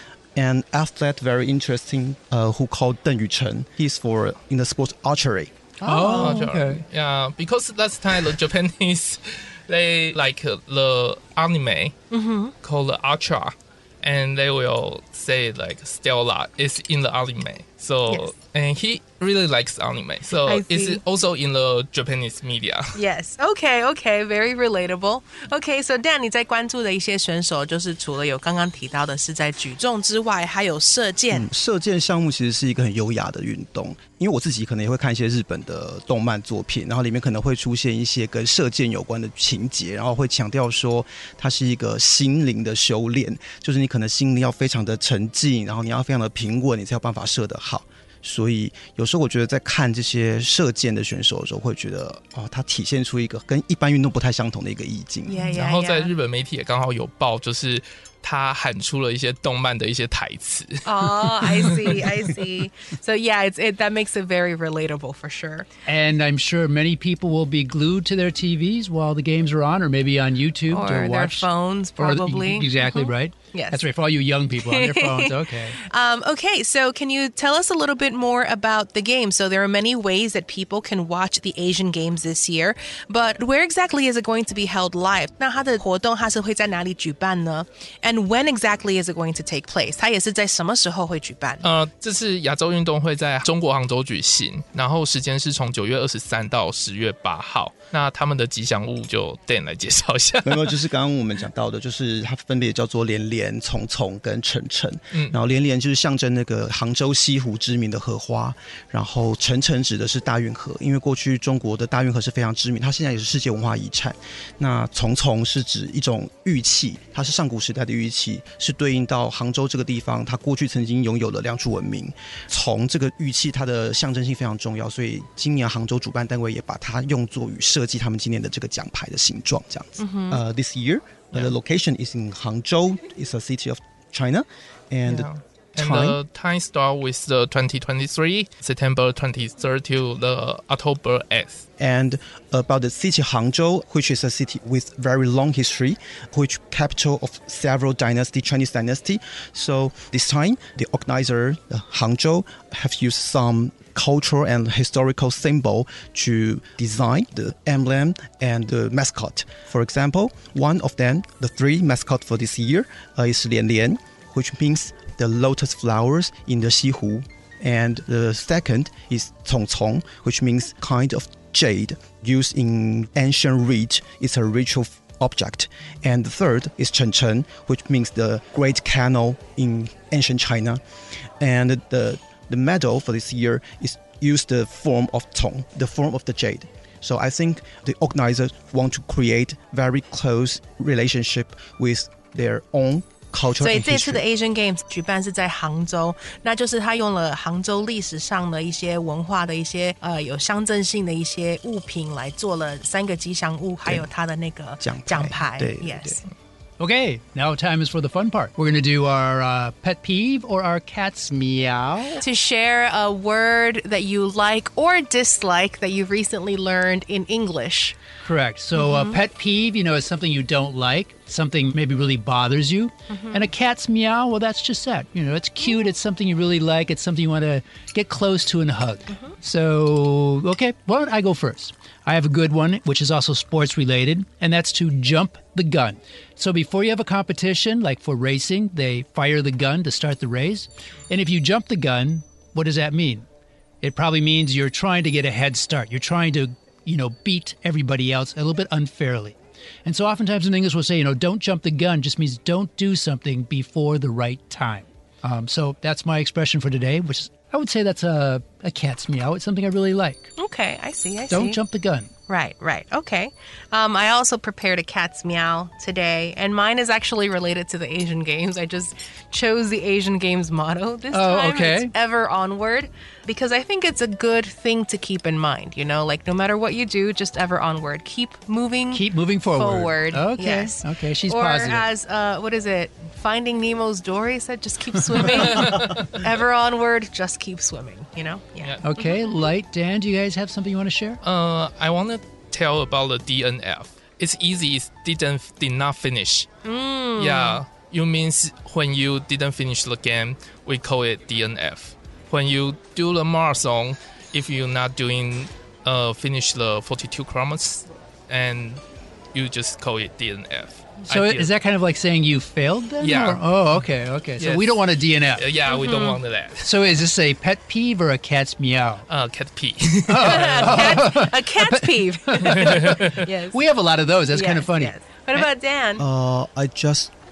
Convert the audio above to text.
an athlete very interesting uh, who called Deng Yuchen. He's for in the sport archery. Oh, Sure. Yeah, because last time the Japanese they like uh, the anime called the Ultra, and they will say like Stella is in the anime. So Yes. and he really likes anime. So I see. it's also in the Japanese media. Yes, OK OK, very relatable. OK, so Dan，你在关注的一些选手，就是除了有刚刚提到的是在举重之外，还有射箭。射箭项目其实是一个很优雅的运动，因为我自己可能也会看一些日本的动漫作品，然后里面可能会出现一些跟射箭有关的情节，然后会强调说它是一个心灵的修炼，就是你可能心灵要非常的沉静，然后你要非常的平稳，你才有办法射得好。所以有时候我觉得在看这些射箭的选手的时候，会觉得哦，它体现出一个跟一般运动不太相同的一个意境。 Yeah, yeah, 然后在 yeah. 日本媒体也刚好有报，就是他喊出了一些动漫的一些台词。 Oh, I see, I see. So yeah, it's it that makes it very relatable for sure. And I'm sure many people will be glued to their TVs while the games are on, or maybe on YouTube Or to their watch phones, Or- probably. Mm-hmm. exactly right. Yes. that's right for all you young people on their phones. Okay. Um, okay, so can you tell us a little bit more about the game? So there are many ways that people can watch the Asian Games this year, but where exactly is it going to be held live? 那它的活动它是会在哪里举办呢? And when exactly is it going to take place? 它也是在什么时候会举办？呃，这次亚洲运动会在中国杭州举行，然后时间是从九月二十三到十月八号。那他们的吉祥物就 Dan 来介绍一 下。没有，没有就是刚刚我们讲到的，就是它分别叫做连连、丛丛跟晨晨。嗯，然后连连就是象征那个杭州西湖知名的荷花，然后晨晨指的是大运河，因为过去中国的大运河是非常知名，它现在也是世界文化遗产。那丛丛是指一种玉器，它是上古时代的玉器，是对应到杭州这个地方，它过去曾经拥有了两处文明。从这个玉器，它的象征性非常重要，所以今年杭州主办单位也把它用作于设计他们今年的这个奖牌的形状，这样嗯子。呃、t h i s year、the location is in Hangzhou, is a city of China, and Yeah. And time. the time start with the 2023 September 23rd to the October 8th. and about the city Hangzhou, which is a city with very long history, which capital of several dynasty, Chinese dynasty. So this time, the organizer uh, Hangzhou have used some cultural and historical symbol to design the emblem and the mascot. For example, one of them, the three mascot for this year, uh, is Lian Lian, which means the lotus flowers in the Xihu. And the second is Cong Cong, which means kind of jade used in ancient rite. It's a ritual object. And the third is Chen Chen, which means the great canal in ancient China. And the, the medal for this year is used the form of Tong, the form of the jade. So I think the organizers want to create very close relationship with their own culture 所以 and 这次 history. 的 Asian Games 举办是在杭州，那就是他用了杭州历史上的一些文化的一些呃有象征性的一些物品来做了三个吉祥物，还有他的那个奖牌奖牌。对对 yes， Okay, now time is for the fun part. We're going to do our uh, pet peeve or our cat's meow. to share a word that you like or dislike that you've recently learned in English. Correct. So a pet peeve, you know, is something you don't like, something maybe really bothers you. And a cat's meow, well, that's just that. You know, it's cute. It's something you really like. It's something you want to get close to and hug. So, okay, why don't I go first? I have a good one, which is also sports related, and that's to jump the gun. So before you have a competition, like for racing, they fire the gun to start the race. And if you jump the gun, what does that mean? it probably means you're trying to get a head start. You're trying to, you know, beat everybody else a little bit unfairly. And so oftentimes in English we'll say, you know, don't jump the gun just means don't do something before the right time. Um, so that's my expression for today, which is, I would say that's a, a cat's meow. It's something I really like. Okay, I see. I see. Don't jump the gun. Right, right. Okay. Um, I also prepared a cat's meow today, and mine is actually related to the Asian Games. I just chose the Asian Games motto this Oh, time. okay. It's ever onward, because I think it's a good thing to keep in mind. You know, like no matter what you do, just ever onward. Keep moving. Keep moving forward. Forward. Okay. Yes. Okay, she's or positive. as uh, what is it? Finding Nemo's Dory said, "Just keep swimming. ever onward. Just keep swimming." You know. Yeah. Okay, Mm-hmm. Light, Dan, do you guys have something you want to share? Uh, I want to tell about the DNF. It's easy. It's didn't did not finish. Yeah, you means when you didn't finish the game, we call it DNF. When you do the marathon, if you're not doing uh finish the 42 kilometers, and you just call it DNF. So I is that kind of like saying you failed then? Yeah. or- oh, okay, okay. So Yes. we don't want a DNF. Uh, yeah, we don't want that. So is this a pet peeve or a cat's meow? Uh, cat pee. a, cat, a cat's peeve. yes. We have a lot of those. That's kind of Yes, funny. yes. What about Dan? Uh, I just